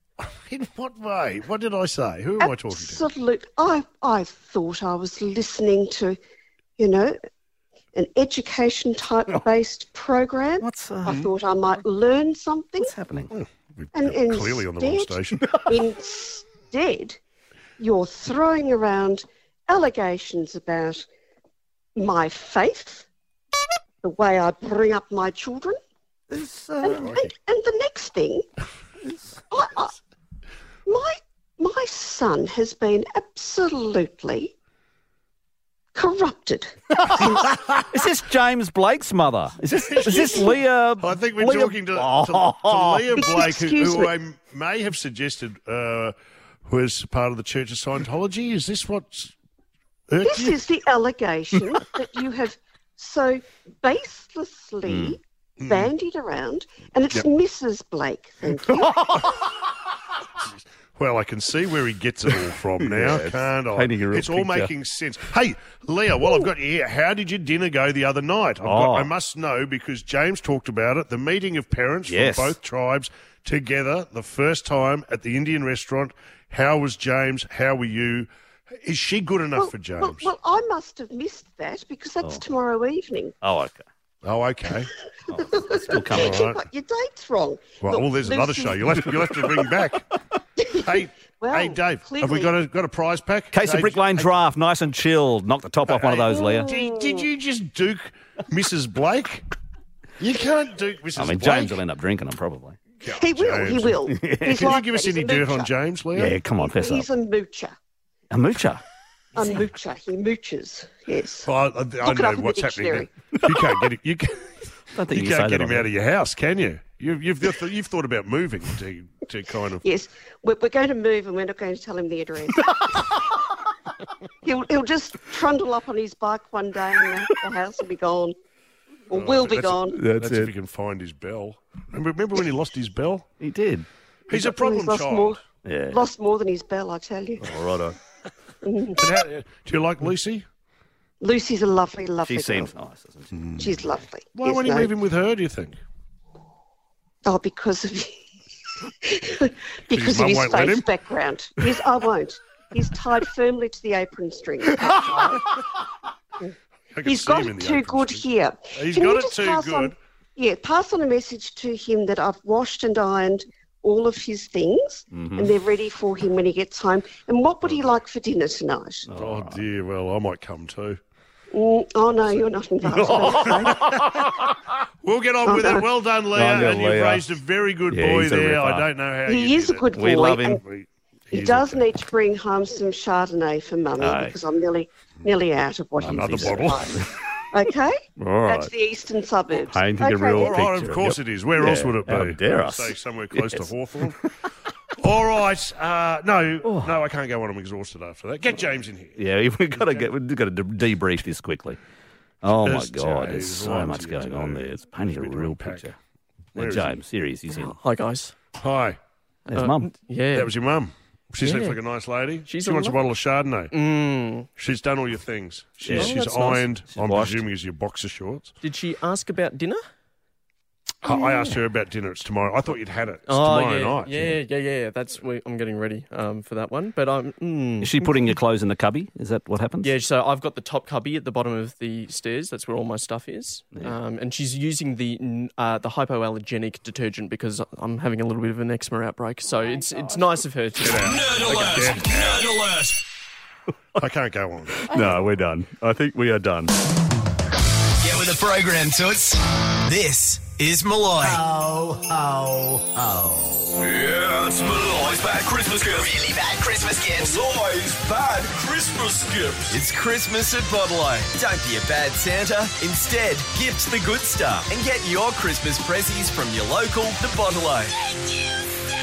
In what way? What did I say? Who am I talking to? Absolute. I, I thought I was listening to, you know, an education type Oh. based program. What's, uh, Hmm? I thought I might learn something. what's happening? We've And got clearly on the wrong instead- station. Instead, you're throwing around allegations about my faith, the way I bring up my children, It's, and, uh, Oh, and, and the next thing, I, I, my my son has been absolutely corrupted. is this James Blake's mother? Is this is this Leah? I think we're Leah- talking to, to, to Oh. Leah Blake, who, Excuse who me. I m- may have suggested uh, was part of the Church of Scientology. Is this what's hurt This you? is the allegation that you have so Mm. baselessly bandied around, and it's Mrs. Blake. Thank you. Oh, Well, I can see where he gets it all from now, can't I? painting a real It's all picture. making sense. Hey, Leah, while I've got you here, how did your dinner go the other night? I've Oh. got, I must know because James talked about it the meeting of parents Yes. from both tribes together the first time at the Indian restaurant. How was James? How were you? Is she good enough for James? Well, well, I must have missed that because that's tomorrow evening. Oh, okay. Oh, okay. Still You coming. got your dates wrong. Well, Look, well there's another Lucy- show. You'll have to, you'll have to ring back. hey, Well, hey, Dave, have we clearly- got a got a prize pack? Case of Dave, Brick Lane draft, nice and chilled. Knock the top off one of those, Leah. Did, did you just duke Mrs. Blake? You can't duke Mrs. I mean, Blake. James will end up drinking them probably. He will. He James. will. He's Can you like give that. us He's any a dirt on moocher. James, Leo? Yeah, come on, fess up. He's a moocher. A moocher. A moocher. He mooches. Yes. Well, I, I Look it know up in the what's happening. dictionary. there. You can't get it. You, can, I don't think you you, can't say get that on him here. out of your house, can you? You've you've you've, you've thought about moving to to kind of. Yes. We're, we're going to move, and we're not going to tell him the address. he'll he'll just trundle up on his bike one day, and the, the house will be gone, or Oh, will be uh, That's- gone. That's, if he can find his bell. Remember, remember when he lost his bell? He did. He's a And problem he's lost child. more. Yeah. Lost more than his bell, I tell you. All right. uh, And how- uh, do you like Lucy? Lucy's a lovely, lovely She girl. seems nice, doesn't she? She's lovely. Why Yes, won't you no. move in with her? Do you think? Oh, because of because mum of his won't let face him? background. Yes, I won't. He's tied firmly to the apron string. I can He's see got him in it the too open good street. here. He's Can you got it just too pass good. On, yeah, pass on a message to him that I've washed and ironed all of his things, Mm-hmm. and they're ready for him when he gets home. And what would he like for dinner tonight? Oh dear. Well, I might come too. Mm, oh no, you're not invited. I'm afraid. We'll get on with it. Well done, Leah. done, and you've Leah. raised a very good Yeah, boy he's a there. I ripper. don't know how He you is a did it. good We boy. love him. and We- He he's does a- need to bring home some Chardonnay for Mummy Aye. because I'm nearly nearly out of what another he's bottle. Okay, All that's right. the eastern suburbs. Painting a Okay, real All right, of picture. course it is. Where Yeah, else would it be? how dare us. Say somewhere close Yes. to Hawthorne. All right. Uh, no, Oh. no, I can't go on. I'm exhausted after that. Get James in here. Yeah, we've got to get we've got to de- debrief this quickly. Oh Just my God, there's James, so one much to going you, on Dave. there. It's painting a Bit of a real pack. picture. Where Now, is he? Oh. James, serious, he's in. Hi guys. Hi. There's Uh, mum. Yeah. That was your mum. She seems Yeah. like a nice lady. She's she a wants a lo- bottle of Chardonnay. Mm. She's done all your things. She's, Yeah. Oh, she's that's nice. ironed, She's I'm washed. presuming, is your boxer shorts. Did she ask about dinner? I- Oh, I asked her about dinner. It's tomorrow. I thought you'd had it. It's tomorrow yeah, night. yeah, yeah, yeah, yeah. That's where I'm getting ready um, for that one. But I'm. Mm. Is she putting your clothes in the cubby? Is that what happens? Yeah, so I've got the top cubby at the bottom of the stairs. That's where all my stuff is. Um, and she's using the n- uh, the hypoallergenic detergent because I'm having a little bit of an eczema outbreak. So it's it's nice of her to. Nerd alert! Nerd alert! I can't go on. No, we're done. I think we are done. Get with the program, Toots. This is Malloy. Oh, oh, oh. Yeah, it's Malloy's Bad Christmas Gifts. Really bad Christmas gifts. Malloy's Bad Christmas Gifts. It's Christmas at Bodley. Don't be a bad Santa. Instead, gift the good stuff and get your Christmas prezzies from your local, the Bodley.